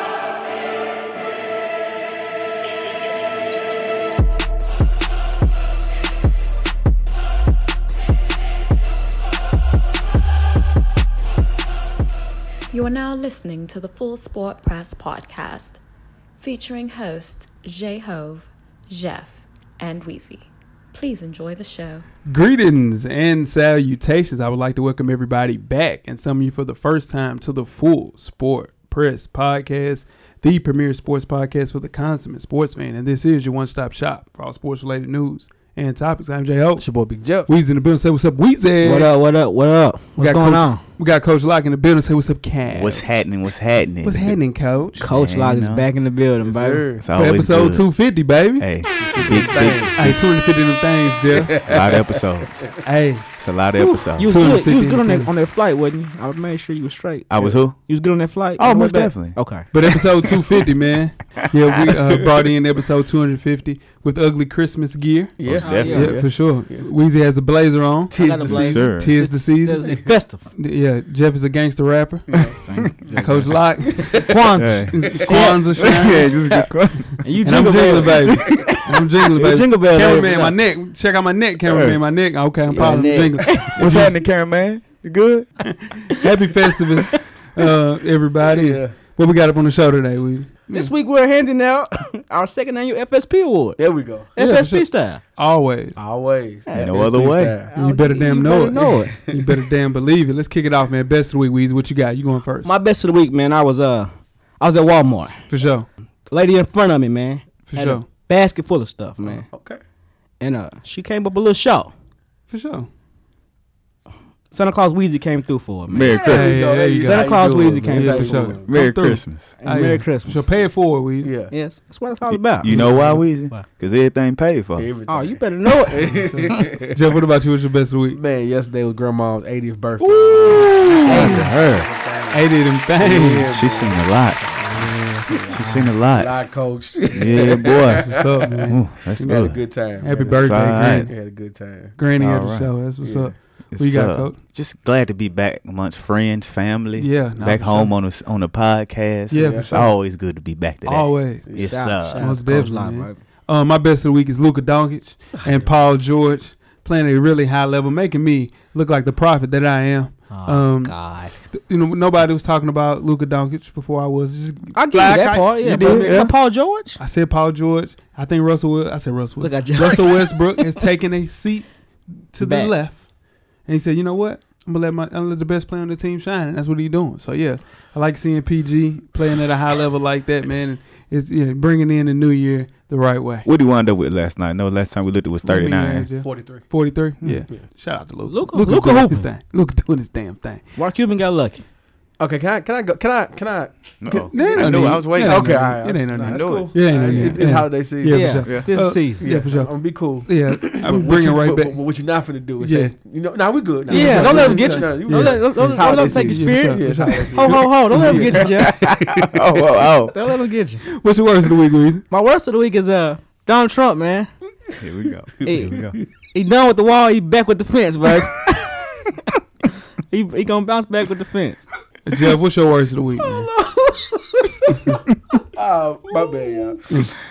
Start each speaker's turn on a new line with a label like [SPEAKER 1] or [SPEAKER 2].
[SPEAKER 1] You are now listening to the Full Sport Press podcast, featuring hosts Jay Hove, Jeff, and Wheezy. Please enjoy the show.
[SPEAKER 2] Greetings and salutations. I would like to welcome everybody back and some of you for the first time to the Full Sport Press Podcast, the premier sports podcast for the consummate sports fan. And this is your one stop shop for all sports related news and topics. I'm Jay Ho.
[SPEAKER 3] It's your boy Big Jeff.
[SPEAKER 2] Weezy in the building. Say what's up, Weezy.
[SPEAKER 3] What up? What up? What up?
[SPEAKER 2] We
[SPEAKER 3] What's
[SPEAKER 2] got
[SPEAKER 3] going
[SPEAKER 2] Coach-
[SPEAKER 3] on?
[SPEAKER 2] We got Coach Lock in the building. Say what's up, Cal.
[SPEAKER 4] What's happening? What's happening?
[SPEAKER 2] What's happening, Coach?
[SPEAKER 3] Coach
[SPEAKER 4] Man,
[SPEAKER 3] Lock is
[SPEAKER 4] no.
[SPEAKER 3] back in the
[SPEAKER 2] Yes,
[SPEAKER 3] building, baby.
[SPEAKER 2] sir.
[SPEAKER 4] It's
[SPEAKER 2] For
[SPEAKER 4] always
[SPEAKER 2] episode
[SPEAKER 4] good.
[SPEAKER 2] 250, baby. Hey.
[SPEAKER 4] Hey, big, big,
[SPEAKER 2] Hey, 250 them things, Jeff.
[SPEAKER 4] a lot of episodes.
[SPEAKER 2] hey,
[SPEAKER 4] It's a lot of
[SPEAKER 3] You,
[SPEAKER 4] episodes.
[SPEAKER 3] you was good. You was
[SPEAKER 2] 250
[SPEAKER 3] good on that
[SPEAKER 2] people.
[SPEAKER 3] on that flight, wasn't you? I made sure you was straight.
[SPEAKER 4] I was who?
[SPEAKER 3] You was good on that flight. on
[SPEAKER 4] Oh,
[SPEAKER 3] the way
[SPEAKER 4] most
[SPEAKER 3] back?
[SPEAKER 4] definitely.
[SPEAKER 3] Okay.
[SPEAKER 2] But episode 250, man. Yeah, we uh, brought in episode 250 with ugly Christmas gear.
[SPEAKER 3] Yeah,
[SPEAKER 4] Most definitely.
[SPEAKER 2] Yeah, for sure.
[SPEAKER 3] Yeah.
[SPEAKER 2] Weezy has the blazer on.
[SPEAKER 3] I got a blazer.
[SPEAKER 4] Sure.
[SPEAKER 2] Tis the
[SPEAKER 3] It's-
[SPEAKER 2] season.
[SPEAKER 3] it's Festive.
[SPEAKER 2] Yeah, Jeff is a gangster rapper. Coach Lock,
[SPEAKER 3] Kwanzaa.
[SPEAKER 2] Kwanzaa shine.
[SPEAKER 4] yeah, just get
[SPEAKER 3] And you
[SPEAKER 2] And I'm
[SPEAKER 3] jingle
[SPEAKER 2] jingling,
[SPEAKER 3] bells.
[SPEAKER 2] baby. And I'm jingling,
[SPEAKER 3] You
[SPEAKER 2] baby.
[SPEAKER 3] jingle bells.
[SPEAKER 2] Cameraman,
[SPEAKER 3] baby.
[SPEAKER 2] my neck. Check out my neck, cameraman.
[SPEAKER 4] Hey.
[SPEAKER 2] My neck. Okay, I'm
[SPEAKER 3] Yeah,
[SPEAKER 2] probably
[SPEAKER 3] neck.
[SPEAKER 2] jingling.
[SPEAKER 4] What's happening, Karen, man? You good?
[SPEAKER 2] Happy Festivus, uh, everybody. What we got up on the show today? We
[SPEAKER 3] This week we're handing out our second annual FSP award.
[SPEAKER 5] There we go.
[SPEAKER 2] Yeah, for
[SPEAKER 3] FSP
[SPEAKER 2] sure.
[SPEAKER 3] style.
[SPEAKER 2] always.
[SPEAKER 5] Always.
[SPEAKER 3] Hey,
[SPEAKER 5] That's
[SPEAKER 4] no other way.
[SPEAKER 5] freestyle.
[SPEAKER 2] You better damn know
[SPEAKER 3] better
[SPEAKER 2] it. You better damn believe it. Let's kick it off, man. Best of the week, Weezy. What you got? You going first?
[SPEAKER 3] My best of the week, man. I was uh, I was at Walmart.
[SPEAKER 2] For sure.
[SPEAKER 3] Lady in front of me, man.
[SPEAKER 2] For
[SPEAKER 3] had
[SPEAKER 2] sure.
[SPEAKER 3] A basket full of stuff, man.
[SPEAKER 5] Okay.
[SPEAKER 3] And uh, she came up a little short.
[SPEAKER 2] For sure.
[SPEAKER 3] Santa Claus Weezy came through for her, man.
[SPEAKER 4] Merry Christmas.
[SPEAKER 2] Hey, there you
[SPEAKER 3] Santa Claus Weezy came
[SPEAKER 2] Yeah,
[SPEAKER 3] back.
[SPEAKER 2] for sure.
[SPEAKER 4] Merry
[SPEAKER 2] come through.
[SPEAKER 4] Christ's.
[SPEAKER 3] And Merry Christmas.
[SPEAKER 2] So pay it forward, Weezy.
[SPEAKER 5] Yeah.
[SPEAKER 3] Yes, that's what it's all about.
[SPEAKER 4] You know why, Weezy?
[SPEAKER 3] Why?
[SPEAKER 4] Because everything paid for.
[SPEAKER 5] Everything.
[SPEAKER 3] Oh, you better know it.
[SPEAKER 2] Jeff, what about you? What's your best of the week?
[SPEAKER 5] Man, yesterday was grandma's 80th birthday.
[SPEAKER 2] Hey, did them things.
[SPEAKER 4] She seen a lot. She seen a lot.
[SPEAKER 5] Live coach.
[SPEAKER 4] Yeah, boy.
[SPEAKER 2] What's up, man?
[SPEAKER 4] Ooh, that's
[SPEAKER 5] we had a
[SPEAKER 4] good.
[SPEAKER 5] good time.
[SPEAKER 2] Happy
[SPEAKER 5] man.
[SPEAKER 2] birthday,
[SPEAKER 4] side.
[SPEAKER 5] We
[SPEAKER 2] Granny.
[SPEAKER 5] had a good time.
[SPEAKER 2] Granny
[SPEAKER 4] It's
[SPEAKER 2] at the
[SPEAKER 4] alright.
[SPEAKER 2] show. That's what's
[SPEAKER 5] Yeah.
[SPEAKER 2] up. What you got,
[SPEAKER 4] It's, uh,
[SPEAKER 2] Coach?
[SPEAKER 4] Just glad to be back amongst friends, family.
[SPEAKER 2] Yeah, nah,
[SPEAKER 4] back
[SPEAKER 2] for
[SPEAKER 4] home
[SPEAKER 2] sure.
[SPEAKER 4] on a, s- on a podcast.
[SPEAKER 2] Yeah,
[SPEAKER 5] for
[SPEAKER 4] it's
[SPEAKER 5] sure.
[SPEAKER 4] always good to be back today.
[SPEAKER 2] Always.
[SPEAKER 4] Yes,
[SPEAKER 3] Shout-
[SPEAKER 4] sir.
[SPEAKER 3] shout
[SPEAKER 2] Most
[SPEAKER 3] out to Coach
[SPEAKER 2] definitely,
[SPEAKER 3] Lock,
[SPEAKER 2] man.
[SPEAKER 3] baby.
[SPEAKER 2] Uh, my best of the week is Luka Doncic and Paul George playing at a really high level, making me look like the prophet that I am.
[SPEAKER 3] Oh,
[SPEAKER 2] Um,
[SPEAKER 3] God.
[SPEAKER 2] Th- You know, nobody was talking about Luka Doncic before I was. Just,
[SPEAKER 3] I give you
[SPEAKER 2] Black,
[SPEAKER 3] that
[SPEAKER 2] I-
[SPEAKER 3] part.
[SPEAKER 2] you
[SPEAKER 3] Yeah,
[SPEAKER 2] did,
[SPEAKER 3] but,
[SPEAKER 2] yeah.
[SPEAKER 3] but Paul George.
[SPEAKER 2] I said Paul George. I think Russell. Wil- I said Russell.
[SPEAKER 3] Look
[SPEAKER 2] Wil-
[SPEAKER 3] at you.
[SPEAKER 2] Russell Westbrook has taken a seat to
[SPEAKER 3] Back.
[SPEAKER 2] the left, and he said, "You know what? I'm gonna let my I'm gonna let the best player on the team shine." And that's what he's doing. So yeah, I like seeing PG playing at a high level like that, man. And It's yeah, bringing in the new year the right way.
[SPEAKER 4] What do you wind up with last night? No, last time we looked it was thirty nine.
[SPEAKER 5] 43.
[SPEAKER 2] 43? Hmm. Yeah.
[SPEAKER 5] Yeah.
[SPEAKER 2] Shout out to Luke.
[SPEAKER 3] Luka-
[SPEAKER 2] Luka
[SPEAKER 3] Luka
[SPEAKER 2] doing
[SPEAKER 3] hooping.
[SPEAKER 2] his thing. Luka doing his damn thing.
[SPEAKER 3] Mark Cuban got lucky.
[SPEAKER 5] Okay, can I? Can I go? Can I? Can I?
[SPEAKER 2] There ain't no
[SPEAKER 4] Oh. I knew it.
[SPEAKER 2] need.
[SPEAKER 4] I was waiting.
[SPEAKER 2] There ain't
[SPEAKER 5] okay,
[SPEAKER 2] no
[SPEAKER 5] all right.
[SPEAKER 2] need. It ain't no
[SPEAKER 5] Nah,
[SPEAKER 2] need.
[SPEAKER 5] That's
[SPEAKER 4] I know
[SPEAKER 5] cool.
[SPEAKER 2] it. Yeah, it ain't no
[SPEAKER 5] It's,
[SPEAKER 2] need.
[SPEAKER 5] it's
[SPEAKER 2] Yeah.
[SPEAKER 5] holiday season.
[SPEAKER 2] Yeah, for
[SPEAKER 3] Yeah,
[SPEAKER 2] sure.
[SPEAKER 3] it's his
[SPEAKER 2] Uh,
[SPEAKER 3] season.
[SPEAKER 2] Yeah, for
[SPEAKER 5] I'm
[SPEAKER 2] sure.
[SPEAKER 5] gonna be cool.
[SPEAKER 2] Yeah, I'm bringing
[SPEAKER 5] you,
[SPEAKER 2] right
[SPEAKER 5] but,
[SPEAKER 2] back.
[SPEAKER 5] But what you not finna do is
[SPEAKER 2] Yeah.
[SPEAKER 5] say, you know, nah, we good. Nah,
[SPEAKER 3] Yeah,
[SPEAKER 5] we good.
[SPEAKER 3] don't let 'em
[SPEAKER 5] We
[SPEAKER 3] get
[SPEAKER 5] good.
[SPEAKER 3] you.
[SPEAKER 5] Nah, we
[SPEAKER 2] Yeah.
[SPEAKER 3] Don't let,
[SPEAKER 5] good.
[SPEAKER 3] don't, don't, don't
[SPEAKER 5] Holiday
[SPEAKER 3] let him take your
[SPEAKER 5] season.
[SPEAKER 2] Yeah,
[SPEAKER 3] spirit. Oh,
[SPEAKER 2] for sure.
[SPEAKER 5] Yeah, it's holiday season.
[SPEAKER 3] Ho, ho, ho. Don't let him get you, Jeff.
[SPEAKER 4] oh, oh,
[SPEAKER 3] Don't let him get you.
[SPEAKER 2] What's your worst of the week, Weezy?
[SPEAKER 3] My worst of the week is uh Donald Trump, man.
[SPEAKER 4] oh. Here we go.
[SPEAKER 3] Hey.
[SPEAKER 4] Here we go.
[SPEAKER 3] He done with the wall. He back with the fence, bro. he he gonna bounce back with the fence.
[SPEAKER 2] Jeff, what's your worst of the week? man?
[SPEAKER 5] Oh, my bad, y'all.